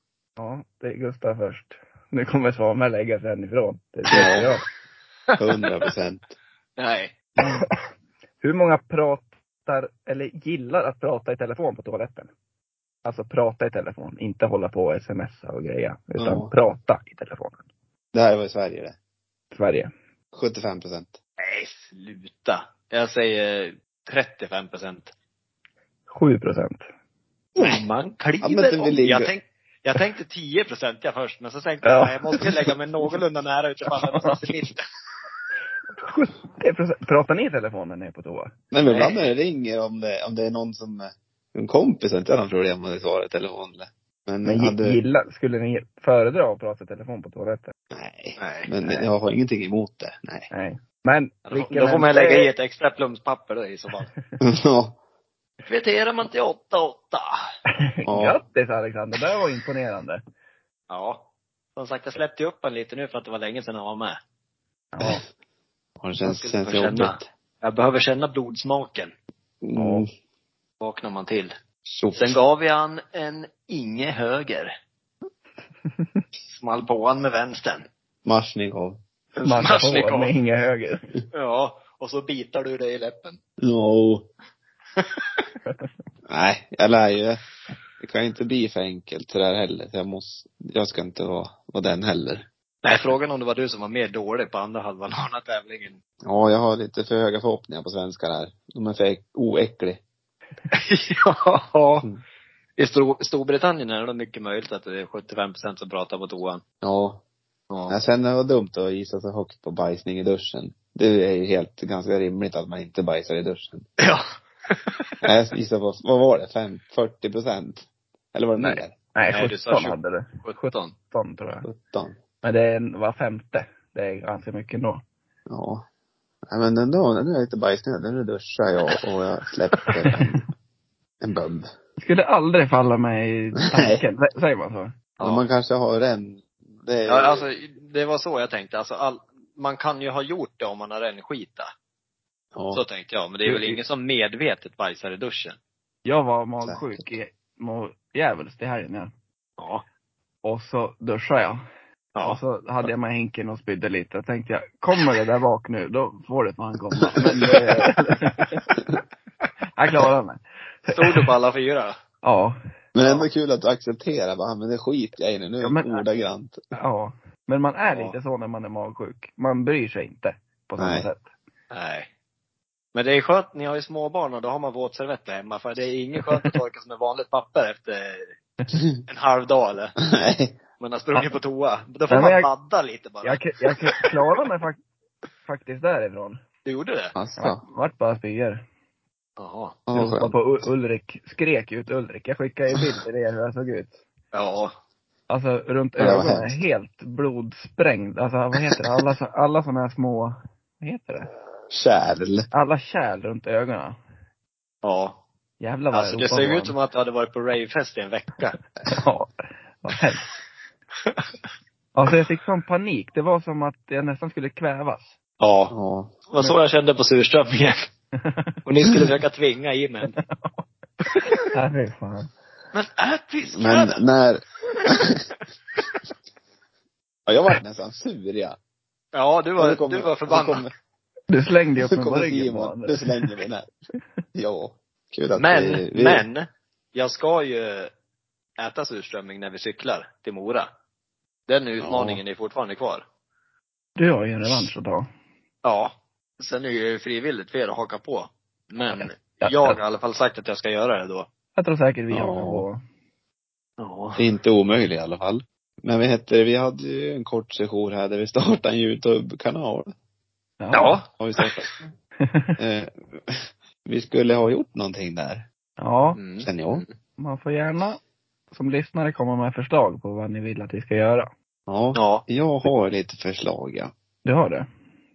Ja, det är Gustav först. Nu kommer Samuel lägga sig hemifrån. Det Ja. tror jag. 100 procent. Nej. Hur många pratar eller gillar att prata i telefon på toaletten? Alltså prata i telefon, inte hålla på och smsa och greja. Utan Ja. prata i telefonen. Det här var i Sverige det. Sverige. 75 procent. Nej, sluta. Jag säger 35 procent. 7 procent. Oh, Man Ja, men det kliver vill om. Jag, ligga. tänk, jag tänkte 10 procent jag först, men så tänkte Ja. jag, nej, jag måste ju lägga mig någorlunda nära utifall jag någonstans i mitten. 70 procent. Pratar ni i telefonen när ni är på toa? Nej men ibland Nej. när det ringer om det, om det är någon som, eh, en kompis har inte haft problem med att svara i telefon eller. Men, Men hade, hade... gilla, skulle ni föredra att prata i telefon på toaletten? nej. Nej. Men jag har ingenting emot det. Nej. Nej. Men Då, då får man lägga i ett extra plumspapper då i så fall. ja. Kvitterar man till 8-8. Grattis Alexander, det där var imponerande. Ja. Som sagt, jag släppte ju upp han lite nu för att det var länge sedan han var med. Mm. Ja. Och det känns, skulle känns få känna. jobbigt. Jag behöver känna blodsmaken, Mm. vaknar man till. Tjoff. Sen gav vi han en inge höger. Small på han med vänstern. Marsnikov. Man Smash får Nicole. med inga höger. Ja, och så bitar du dig i läppen. No. Nej, jag lär ju. Det kan ju inte bli för enkelt sådär heller. Jag måste, jag ska inte vara, vara den heller. Nej, frågan om det var du som var mer dålig på andra halvan av den här tävlingen. Ja, jag har lite för höga förhoppningar på svenskar här. De är för äck- oäcklig. ja. I Stor- Storbritannien är det mycket möjligt att det är 75 som pratar på toan. Ja. Ja. ja. Sen det var dumt att gissa så högt på bajsning i duschen. Det är ju helt, ganska rimligt att man inte bajsar i duschen. ja. Nej, jag gissar på, vad var det? Fem, 40 procent? Eller var det Nej. mer? Nej, Nej, du sa 17 tjugo. hade det. 17. 17 tror jag. 17? Men det är var femte. Det är ganska mycket ändå. Ja. Nej, men ändå, nu är jag lite bajsnödig. Nu duschar jag och jag släpper en, en bubb. Skulle aldrig falla mig i tanken. Sä- Säger man så? Men man kanske har en, det är, Ja, alltså, det var så jag tänkte. Alltså, all, man kan ju ha gjort det om man har rännskita. ja. Så tänkte jag. Men det är väl ingen som medvetet bajsar i duschen. Jag var magsjuk i må- djävulskt i helgen ja. Ja. Och så duschade jag. Och Ja. så hade jag med hinken och spydde lite. Jag tänkte jag, kommer det där bak nu, då får det fan komma. Men det, jag klarade mig. Stod du på alla fyra? Ja. Men Ja. ändå kul att du accepterar bara, "Ah, men det skiter jag i nu, nu Ja, men- ordagrant. Ja. Men man är Ja. lite så när man är magsjuk. Man bryr sig inte på samma Nej. sätt. Nej. Men det är skönt, ni har ju småbarn och då har man våtservetter hemma. För det är ingen skönt att torka sig med vanligt papper efter en halv dag eller. Nej. Man har sprungit på toa. Då får Nej, man men jag- badda lite bara. Jag, k- jag k- klarade mig fak- faktiskt därifrån. Du gjorde det? Alltså. Ja. Vart bara spyor. Jaha. Ja, vad Jag skönt. på U- Ulrik, skrek ut Ulrik. Jag skickade ju bild till er hur jag såg ut. Ja. Alltså runt Ja, det var ögonen, hemskt. helt blodsprängd. Alltså vad heter det? Alla, så- alla såna här små, vad heter det? Kärl. Alla kärl runt ögonen. Ja. Jävlar vad Alltså jag det ropade ser på ju ut som honom. att du hade varit på ravefest i en vecka. Ja, vad hemskt. Alltså jag fick sån panik. Det var som att jag nästan skulle kvävas. Ja. Ja. Det var så jag kände på surströmmingen. Och ni skulle försöka tvinga i mig. Nej, fy fan. Men ät fiskbröd! Men när... ja, jag var nästan sur ja. Ja, du var, Nu kommer- du var nu förbannad. kommer- Du slängde ju upp Nu mig på kommer ryggen på Simon. honom. Nu slänger vi den här. Ja. Kul att Men, vi, vi... men. Jag ska ju äta surströmming när vi cyklar till Mora. Den utmaningen är fortfarande kvar. Du har ju en revansch att ta. Ja. Sen är det ju frivilligt för er att haka på. Men Ja, jag har jag- i alla fall sagt att jag ska göra det då. Jag tror säkert vi Ja. har på. Ja. Det är inte omöjligt i alla fall. Men vi hette, vi hade ju en kort session här där vi startade en YouTube-kanal. Ja. Har vi startat. eh, vi skulle ha gjort någonting där, Ja. Mm. känner jag. Man får gärna som lyssnare komma med förslag på vad ni vill att vi ska göra. Ja. Ja. Jag har lite förslag ja. Du har det?